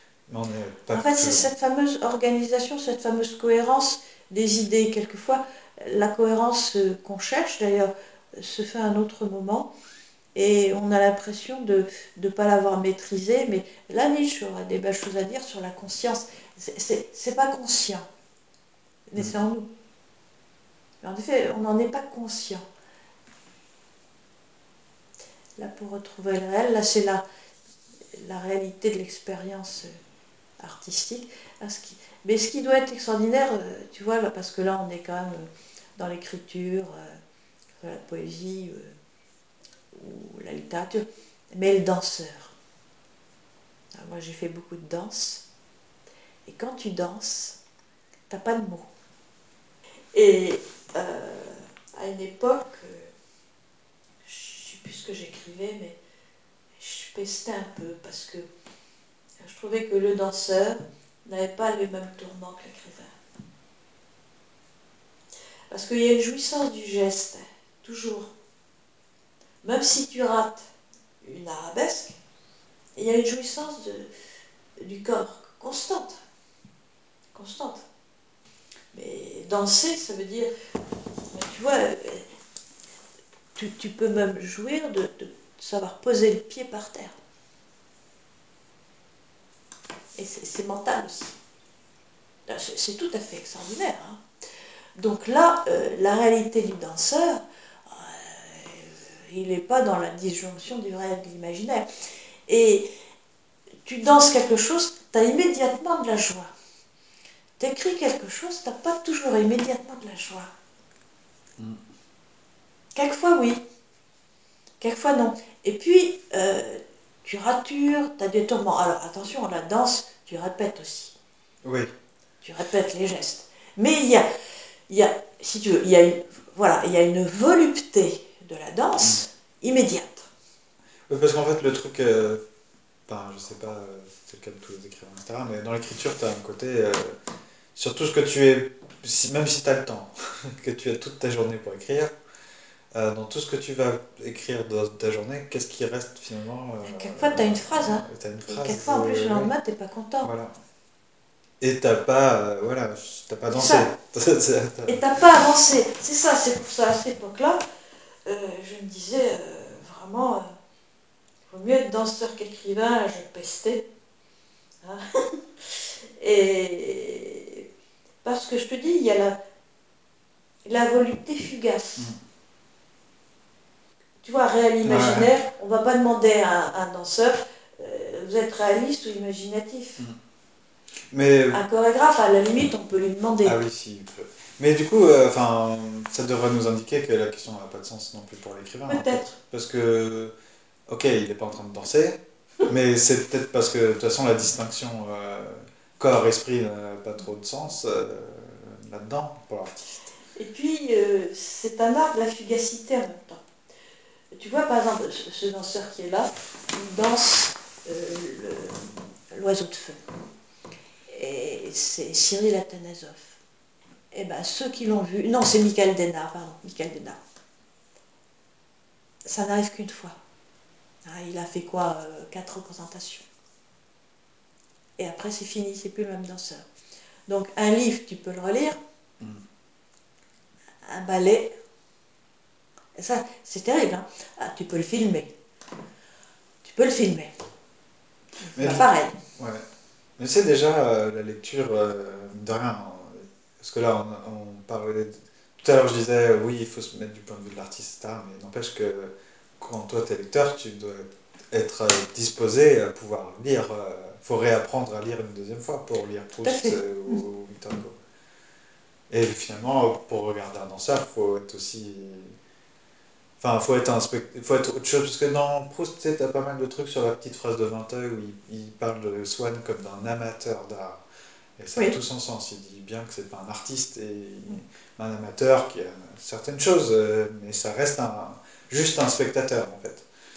en fait, c'est cette fameuse organisation, cette fameuse cohérence des idées. Quelquefois, la cohérence qu'on cherche, d'ailleurs, se fait à un autre moment. Et on a l'impression de ne pas l'avoir maîtrisée. Mais là, Nietzsche aurait des belles choses à dire sur la conscience. C'est pas conscient, mais c'est en nous. En effet, on n'en est pas conscient. Là, pour retrouver le réel, là, c'est la, la réalité de l'expérience artistique. Mais ce qui doit être extraordinaire, euh, tu vois, parce que là, on est quand même euh, dans l'écriture, euh, la poésie la littérature, mais le danseur. moi, j'ai fait beaucoup de danse. Et quand tu danses, t'as pas de mots. Et à une époque, je ne sais plus ce que j'écrivais, mais je pestais un peu parce que je trouvais que le danseur n'avait pas les mêmes tourments que l'écrivain. Parce qu'il y a une jouissance du geste, toujours. Même si tu rates une arabesque, il y a une jouissance du corps constante. Constante. Mais danser, ça veut dire, tu vois, tu, peux même jouir de savoir poser le pied par terre. Et c'est mental aussi. C'est tout à fait extraordinaire. Hein. Donc là, euh, la réalité du danseur, il n'est pas dans la disjonction du réel et de l'imaginaire. Et tu danses quelque chose, tu as immédiatement de la joie. Tu écris quelque chose, tu n'as pas toujours immédiatement de la joie. Mm. Quelquefois oui, quelquefois non. Et puis, euh, tu ratures, tu as des tourments. Alors attention, la danse, tu répètes aussi. Oui. Tu répètes les gestes. Mais il y a, il y a si tu veux, il y a une, voilà, il y a une volupté de la danse mm. immédiate. Oui, parce qu'en fait, le truc, euh, enfin, je sais pas, euh, c'est le cas de tous les écrivains, etc., mais dans l'écriture, tu as un côté, euh, sur tout ce que tu es, même si tu as le temps, que tu as toute ta journée pour écrire, euh, dans tout ce que tu vas écrire dans ta journée, qu'est-ce qui reste finalement euh, Quelquefois, tu as une phrase. Hein. As une phrase quelquefois, en plus, le lendemain, tu n'es pas content. Voilà. Et t'as pas, voilà, pas dansé. Et t'as pas avancé. C'est ça, c'est pour ça, à cette époque-là, je me disais, vraiment, il vaut mieux être danseur qu'écrivain, je pestais. Hein. Et parce que je te dis, il y a la, la volupté fugace. Mm tu vois, réel imaginaire, on ne va pas demander à, un danseur, euh, vous êtes réaliste ou imaginatif mm. Mais, un chorégraphe, à la limite, on peut lui demander. Ah oui, si. Mais du coup, euh, enfin, ça devrait nous indiquer que la question n'a pas de sens non plus pour l'écrivain. Peut-être. parce que, ok, il n'est pas en train de danser, mais c'est peut-être parce que de toute façon la distinction euh, corps-esprit n'a pas trop de sens là-dedans pour l'artiste. Et puis, c'est un art de la fugacité en même temps. Tu vois, par exemple, ce danseur qui est là, il danse euh, l'oiseau de feu. Et c'est Cyril Athanasov. Et eh bien, ceux qui l'ont vu. Non, c'est Michael Denard, pardon, Michael Denard. Ça n'arrive qu'une fois. Ah, il a fait quoi euh, Quatre représentations. Et après, c'est fini, c'est plus le même danseur. Donc, un livre, tu peux le relire. Mm. Un ballet, ça, c'est terrible. Hein. Ah, tu peux le filmer. Tu peux le filmer. Mais pareil. Ouais. Mais c'est déjà euh, la lecture euh, de rien. Parce que là, on, parlait. Tout à l'heure, je disais, euh, oui, il faut se mettre du point de vue de l'artiste, etc. Mais n'empêche que quand toi, tu es lecteur, tu dois être disposé à pouvoir lire. Il faut réapprendre à lire une deuxième fois pour lire Proust ou Victor Hugo. Et finalement, pour regarder un danseur, il faut être aussi Enfin, faut être un faut être autre chose, parce que dans Proust, tu sais, as pas mal de trucs sur la petite phrase de Vinteuil où il, parle de Swann comme d'un amateur d'art. Et ça a tout son sens. Il dit bien que c'est pas un artiste et un amateur qui a certaines choses, euh, mais ça reste un, juste un spectateur en fait.